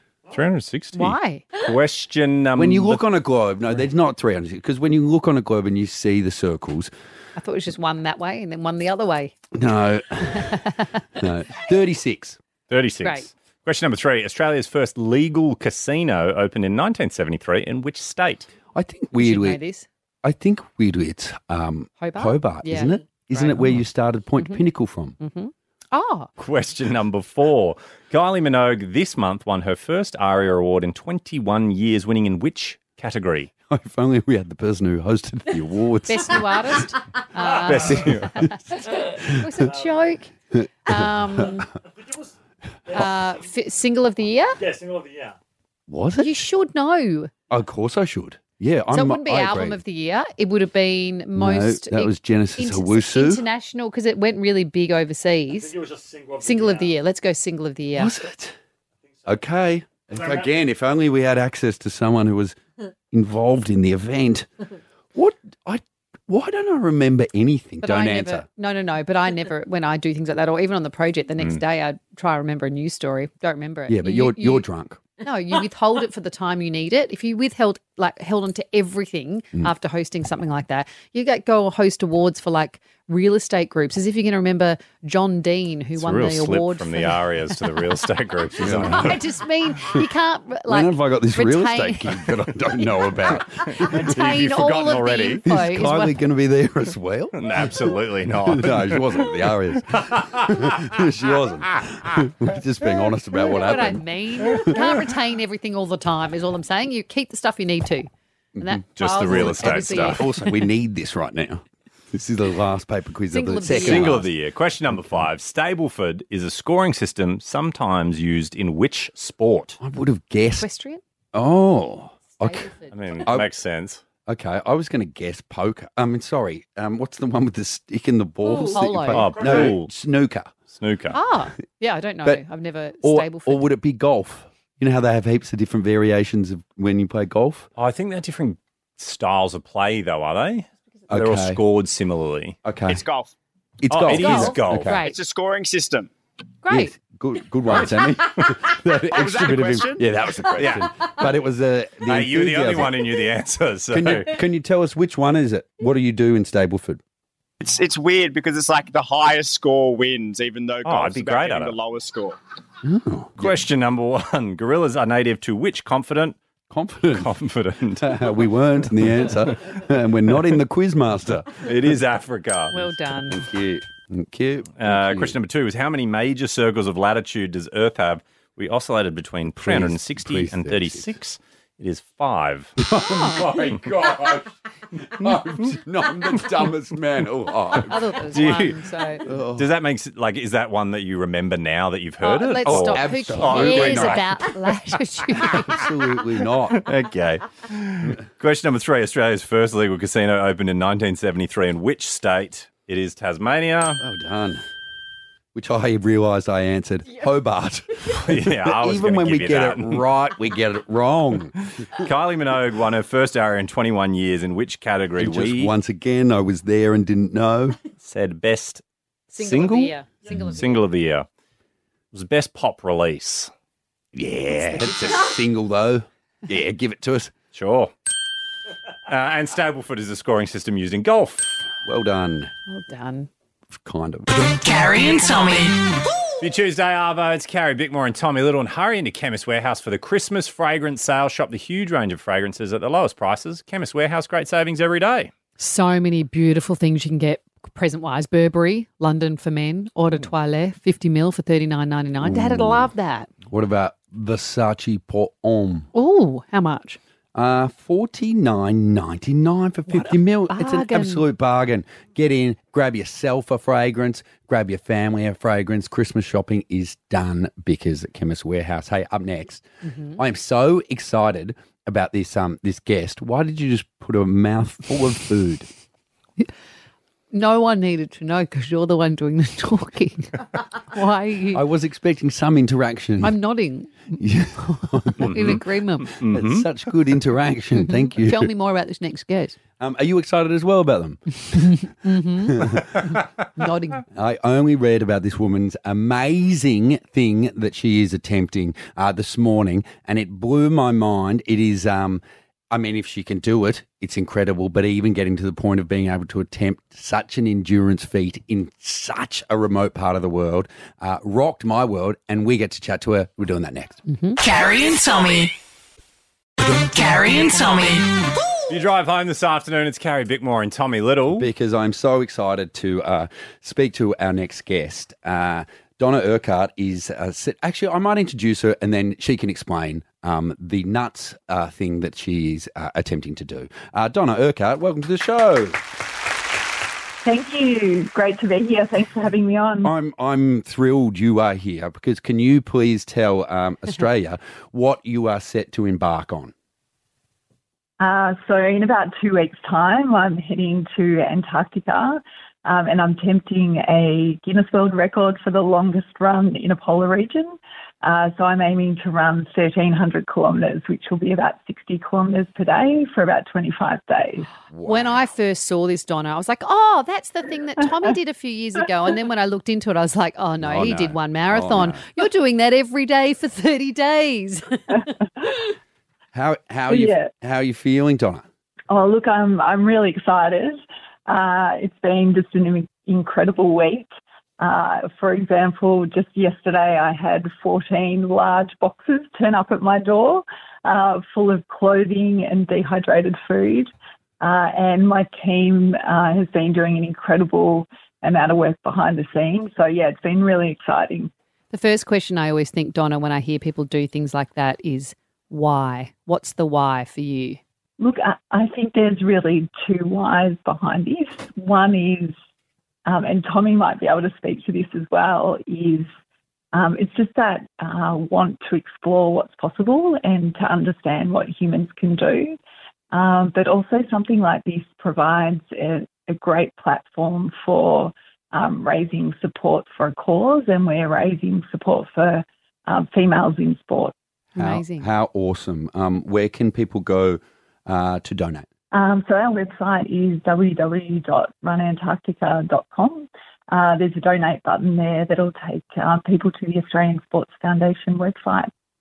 360? Why? Question number. When you look on a globe, no, there's not 300. Because when you look on a globe and you see the circles, I thought it was just one that way and then one the other way. no, no, 36. 36. Great. Question number three Australia's first legal casino opened in 1973 in which state? I think You know weirdly, this. I think weirdly it's um, Hobart? Yeah. isn't it? Isn't Right. it where you started Point Pinnacle from? Mm-hmm. Oh, Question number four Kylie Minogue this month won her first ARIA award in 21 years, winning in which category? If only we had the person who hosted the awards. best new artist. Uh, Best new it was a joke. Um, uh, fi- single of the year? Yeah, single of the year. Was it? You should know. Of course I should. Yeah, I'm, so it wouldn't be I album agree. of the year. It would have been most. No, that was Genesis inter- Owusu. International, because it went really big overseas. it was just single of the year. Let's go single of the year. Was it? Okay. If- again, if only we had access to someone who was involved in the event. What I why don't I remember anything? But don't I answer. Never, no, no, no. But I never, when I do things like that, or even on the project the next Mm. day, I try to remember a news story. Don't remember it. Yeah, but You- you're you- you, are drunk. No, you withhold it for the time you need it. If you withheld like held on to everything Mm. after hosting something like that, you get go host awards for like real estate groups as if you're going to remember John Dean who It's a won real the slip award from for the Arias to the real estate groups, isn't it? I just mean you can't like When have I got this real retain- estate gig that I don't know about? Retain You've all forgotten of the already. info Is is Kylie what- going to be there as well? absolutely not. no, she wasn't at the Arias. she wasn't. We're just being honest about what what I happened. mean. You can't retain everything all the time is all I'm saying. You keep the stuff you need to. And that Just was the real estate obviously stuff. it. also, we need this right now. This is the last paper quiz Single of of the the year. second. Single of last. the year. Question number five. Stableford is a scoring system sometimes used in which sport? I would have guessed. Equestrian? Oh, okay. I mean, I- makes sense. Okay, I was going to guess poker. I mean, sorry. Um, what's the one with the stick and the balls? Ooh, that you polo. play? Oh, no, pool. snooker. Snooker. Ah, yeah, I don't know. But- I've never Or, stable or would it be golf? You know how they have heaps of different variations of when you play golf. Oh, I think they're different styles of play, though, are they? They're all Okay. scored similarly. Okay. It's golf. It's Oh, golf. it is is it? golf. Okay. It's a scoring system. Yes, good, good one, Sammy. that Oh, was that a question? yeah, that was the question. Yeah. But it was a. The Hey, you're Uh, the only enthusiasm. one who knew the answer. So. Can you can you tell us which one is it? What do you do in Stableford? It's it's weird because it's like the highest score wins, even though Oh, I'd golf's be about great getting at the it. lowest score. Oh, Question number one. Gorillas are native to which confident? Confident. Confident. we weren't in the answer, and we're not in the quizmaster. it is Africa. Well done. Thank you. Thank you. Uh, question number two is how many major circles of latitude does Earth have? We oscillated between 360 please and 36. It is five. Oh my gosh. I'm, no, I'm the dumbest man alive. I thought there was Do you- one, so Does that make s- like is that one that you remember now that you've heard Oh, it? let's or- stop. Who cares about latitude? Absolutely not. okay. Question number three: Australia's first legal casino opened in 1973 in which state? It is Tasmania. Well done. Which I realised I answered Hobart. Yeah, I was Even gonna when give we you get that. it right, we get it wrong. Kylie Minogue won her first hour in 21 years. In which category? And just We once again, I was there and didn't know. said best Single, single. Of the year. Single of the Single of the year. It was best pop release. Yeah, it's a single though. Yeah, give it to us. Sure. Uh, and Stableford is a scoring system used in golf. Well done. Well done. Kind of. Carrie and Tommy. Your Tuesday Arvo, it's Carrie Bickmore and Tommy Little, and hurry into Chemist Warehouse for the Christmas fragrance sale. Shop the huge range of fragrances at the lowest prices. Chemist Warehouse, great savings every day. So many beautiful things you can get present wise. Burberry, London for men, Eau de Toilette, 50 mil for thirty nine ninety nine. Dad, I'd Mm. Ooh. love that. What about Versace Pour Homme? Ooh, how much? Uh, forty nine ninety nine for fifty mil. It's an bargain. absolute bargain. Get in, grab yourself a fragrance, grab your family a fragrance. Christmas shopping is done because at Chemist Warehouse. Hey, up next, Mm-hmm. I am so excited about this um this guest. Why did you just put a mouthful of food? No one needed to know because you're the one doing the talking. Why? Are you? I was expecting some interaction. I'm nodding Mm-hmm. in agreement. That's such good interaction. Thank you. Tell me more about this next guest. Um, are you excited as well about them? Mm-hmm. Nodding. I only read about this woman's amazing thing that she is attempting uh, this morning, and it blew my mind. It is, um, I mean, if she can do it, it's incredible. But even getting to the point of being able to attempt such an endurance feat in such a remote part of the world uh, rocked my world, and we get to chat to her. We're doing that next. Mm-hmm. Carrie and Tommy. Carrie and Tommy. You drive home this afternoon. It's Carrie Bickmore and Tommy Little. Because I'm so excited to uh, speak to our next guest. Uh, Donna Urquhart is uh, sit- actually, I might introduce her and then she can explain um, the nuts uh, thing that she is uh, attempting to do. Uh, Donna Urquhart, welcome to the show. Thank you. Great to be here. Thanks for having me on. I'm, I'm thrilled you are here because can you please tell um, Australia what you are set to embark on? Uh, so, in about two weeks' time, I'm heading to Antarctica um, and I'm attempting a Guinness World Record for the longest run in a polar region. Uh, so, I'm aiming to run 1,300 kilometres, which will be about 60 kilometres per day for about 25 days. When I first saw this Donna, I was like, "Oh, that's the thing that Tommy did a few years ago." And then when I looked into it, I was like, "Oh no, Oh, he no. did Oh, one marathon. no. You're doing that every day for 30 days." How, how, are, you, Yeah. how are you feeling, Donna? Oh, look, I'm I'm really excited. Uh, it's been just an in- incredible week. Uh, for example, just yesterday I had 14 large boxes turn up at my door, uh, full of clothing and dehydrated food. Uh, and my team uh, has been doing an incredible amount of work behind the scenes. So yeah, it's been really exciting. the first question I always think Donna when I hear people do things like that is, "Why? What's the why for you?" Look, I, I think there's really two whys behind this. One is, um, and Tommy might be able to speak to this as well, is um, it's just that uh, want to explore what's possible and to understand what humans can do. Um, but also, something like this provides a, a great platform for um, raising support for a cause, and we're raising support for um, females in sport. How, Amazing. How awesome. Um, where can people go uh, to donate? Um, so our website is www.runantarctica.com. Uh, there's a donate button there that'll take uh, people to the Australian Sports Foundation website.